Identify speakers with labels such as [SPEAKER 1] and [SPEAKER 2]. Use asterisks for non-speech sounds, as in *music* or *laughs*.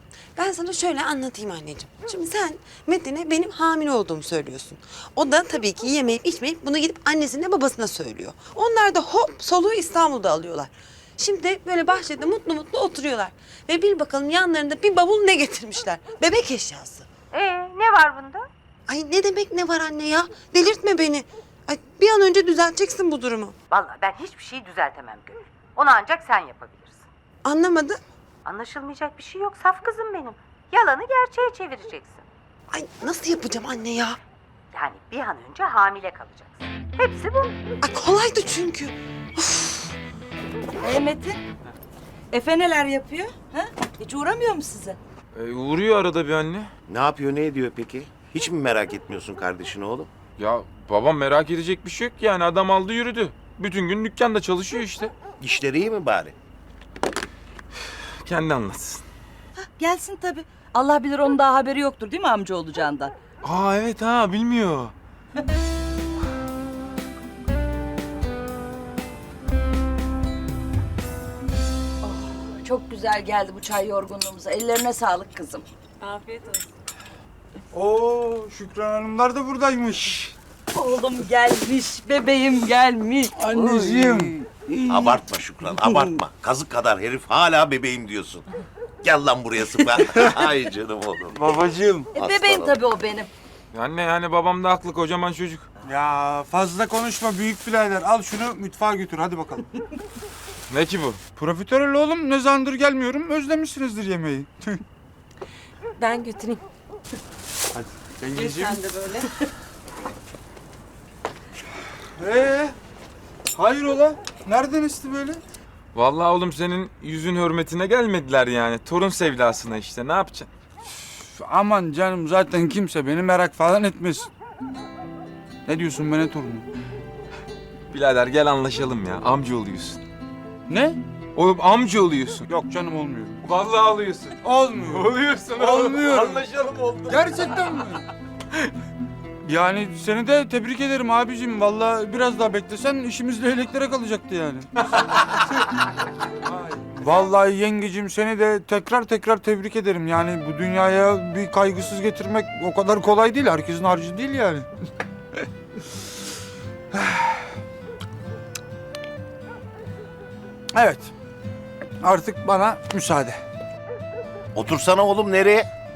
[SPEAKER 1] Ben sana şöyle anlatayım anneciğim. Şimdi sen Metin'e benim hamile olduğumu söylüyorsun. O da tabii ki yemeyip içmeyip bunu gidip annesine babasına söylüyor. Onlar da hop soluğu İstanbul'da alıyorlar. Şimdi böyle bahçede mutlu mutlu oturuyorlar. Ve bil bakalım yanlarında bir bavul ne getirmişler? Bebek eşyası.
[SPEAKER 2] Ee, ne var bunda?
[SPEAKER 1] Ay ne demek ne var anne ya? Delirtme beni. Ay bir an önce düzelteceksin bu durumu.
[SPEAKER 3] Vallahi ben hiçbir şeyi düzeltemem Gönül. Onu ancak sen yapabilirsin.
[SPEAKER 1] Anlamadım.
[SPEAKER 3] Anlaşılmayacak bir şey yok. Saf kızım benim. Yalanı gerçeğe çevireceksin.
[SPEAKER 1] Ay nasıl yapacağım anne ya?
[SPEAKER 3] Yani bir an önce hamile kalacaksın. Hepsi bu.
[SPEAKER 1] Ay kolaydı çünkü.
[SPEAKER 2] Ee Metin? Efe neler yapıyor? Ha? Hiç uğramıyor mu size?
[SPEAKER 4] Ee, uğruyor arada bir anne.
[SPEAKER 5] Ne yapıyor ne ediyor peki? Hiç mi merak etmiyorsun kardeşini oğlum?
[SPEAKER 4] Ya babam merak edecek bir şey yok yani adam aldı yürüdü. Bütün gün dükkanda çalışıyor işte.
[SPEAKER 5] İşleri iyi mi bari?
[SPEAKER 4] Kendi anlatsın.
[SPEAKER 2] Gelsin tabii. Allah bilir onun daha haberi yoktur değil mi amca olacağından?
[SPEAKER 4] Aa evet ha bilmiyor.
[SPEAKER 2] Çok güzel geldi bu çay yorgunluğumuza. Ellerine sağlık kızım.
[SPEAKER 1] Afiyet olsun.
[SPEAKER 6] Oo Şükran Hanımlar da buradaymış.
[SPEAKER 2] Oğlum gelmiş, bebeğim gelmiş.
[SPEAKER 6] Anneciğim.
[SPEAKER 5] Abartma Şükran abartma. Kazık kadar herif hala bebeğim diyorsun. Gel lan buraya sıpa. *laughs* Ay canım oğlum.
[SPEAKER 6] Babacığım.
[SPEAKER 2] E, bebeğim tabii o benim.
[SPEAKER 4] Anne yani babam da haklı kocaman çocuk.
[SPEAKER 6] Ya fazla konuşma büyük birader. Al şunu mutfağa götür hadi bakalım. *laughs*
[SPEAKER 4] Ne ki bu?
[SPEAKER 6] Profiterol oğlum ne zamandır gelmiyorum. Özlemişsinizdir yemeği.
[SPEAKER 1] Ben götüreyim.
[SPEAKER 6] Yengeciğim.
[SPEAKER 1] Sen de böyle. *laughs*
[SPEAKER 6] Ee, hayrola? Nereden esti böyle?
[SPEAKER 4] Vallahi oğlum senin yüzün hürmetine gelmediler yani. Torun sevdasına işte ne yapacaksın?
[SPEAKER 6] Üf, Aman canım zaten kimse beni merak falan etmesin. Ne diyorsun bana torunu?
[SPEAKER 4] Birader gel anlaşalım ya. Amca oluyorsun.
[SPEAKER 6] Ne?
[SPEAKER 4] Oğlum amca oluyorsun.
[SPEAKER 6] Yok canım olmuyor.
[SPEAKER 4] Vallahi alıyorsun.
[SPEAKER 6] Olmuyor.
[SPEAKER 4] Oluyorsun.
[SPEAKER 6] Olmuyor.
[SPEAKER 4] Anlaşalım oldu.
[SPEAKER 6] Gerçekten mi? Yani seni de tebrik ederim abicim. Vallahi biraz daha beklesen işimiz leyleklere kalacaktı yani. *laughs* Vallahi yengecim seni de tekrar tekrar tebrik ederim. Yani bu dünyaya bir kaygısız getirmek o kadar kolay değil. Herkesin harcı değil yani. *laughs* evet. Artık bana müsaade.
[SPEAKER 5] Otursana oğlum nereye?